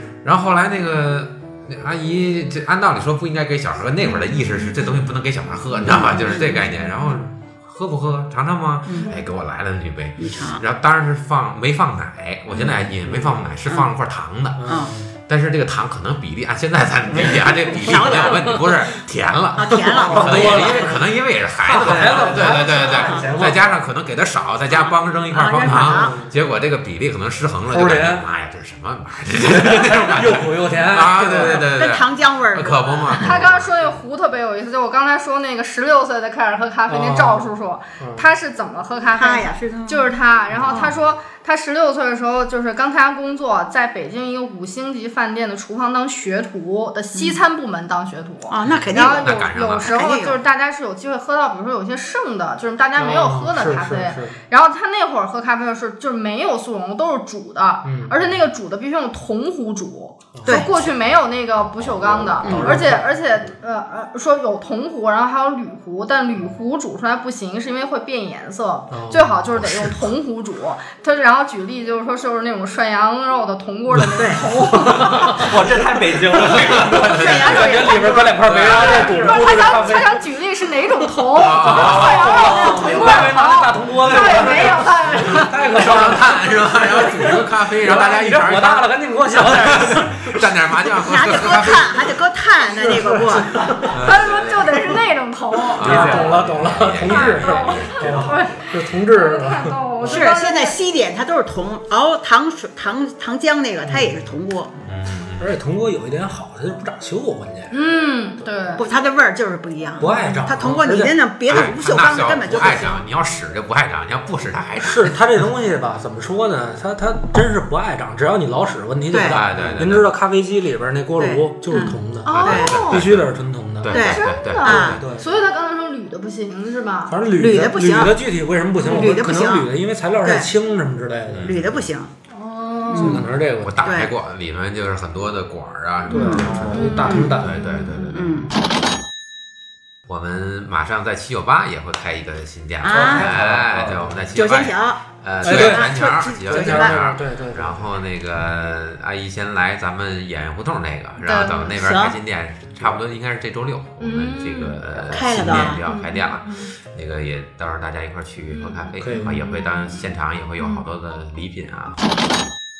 然后后来那个那阿姨，这按道理说不应该给小孩喝，那会儿的意识是这东西不能给小孩喝，你知道吗？就是这概念。然后喝不喝，尝尝吗？嗯哎，给我来了那杯。你尝，然后当然是放没放奶，我现在也没放奶，是放了块糖的。嗯但是这个糖可能比例按现在咱理解啊，这比例可能有问题，不是甜啊，了。甜可 了，能也因为可能因为也是孩子，孩子对对对孩对子对，再加上可能给的少，再加帮扔一块方啊糖，结果这个比例可能失衡了，就齁感甜觉妈呀，这是什么玩意儿？这种感觉又苦又甜啊，对对对对跟对，糖浆味儿似的。啊可不嘛。他刚刚说那个壶特别有意思，就我刚才说那个十六岁才开始喝咖啡哦那赵叔叔，嗯他是怎么喝咖啡他的？哎呀，哦是他，就是他，然后他说他十六岁的时候，就是刚参加工作，在北京一个五星级饭店的厨房当学徒的西餐部门当学徒。啊，那肯定然后有那赶上有了有时候肯定有就是大家是有机会喝到，比如说有些剩的，就是大家没哦有喝的咖啡，是是是然后他那会儿喝咖啡的时候，就是没有速溶，都是煮的，嗯而且那个煮的必须用铜壶煮，对说过去没有那个不锈钢的，嗯而且而且呃呃说有铜壶，然后还有铝壶，但铝壶煮出来不行，是因为会变颜色，最好就是得用铜壶煮。他然后举例就是说就是那种涮羊肉的铜锅的那种铜壶，哇，这太北京了，涮羊肉感觉也里边搁两块梅拉这煮不出是他的咖想啡他，想举例是哪种铜，涮羊肉那种铜锅的拿那大铜，铜锅子，那也没有他。太可烧怕上了。炭是吧？然后煮一个咖啡，然后大家一你盘这儿火一大盘了，赶紧给我小点儿。儿蘸点麻酱喝你还喝得喝搁咖啡。碳，还得搁碳的那个锅，他说就得是那种头，啊懂了懂了同志懂了，这同志太逗了。我是就当时现在西点它都是铜熬糖水糖糖浆那个，它也是铜锅，而且铜锅有一点好，它就不长锈，关键嗯，对，不，它的味儿就是不一样。不爱长。它铜锅你这那那别的哎无锈钢的那根本就不不爱行。长，你要使就不爱长，你要不使它还长。是它这东西吧，怎么说呢？它它真是不爱长，只要你老使，问题就对大。对对对您知道咖啡机里边那锅炉啊对就是铜的，哦嗯必须得是纯铜的。对对对对真的对啊对，所以他刚才说铝的不行是吧？反正铝铝的的不行铝的具体为什么不行？我铝们的可不能行嗯铝的因为材料太轻什么之类的，铝的不行，哦，所以可能是这对，个我。打开过，里面就是很多的管儿啊。对，纯大铜对胆。对对对对。嗯，我们马上在七九八也会开一个新店，啊哎，对，我们在七九八仙，桥，啊呃，哎对，对南桥，九九九南仙桥桥。对对对。然后那个阿姨先来咱们演员胡同那个，然嗯后对等那边开新店，差不多应该是这周六，我们这个开了嗯新的啊店就要开店了。嗯那个也到时候大家一块儿去喝咖啡嗯可以，啊也会当现场也会有好多的礼品啊。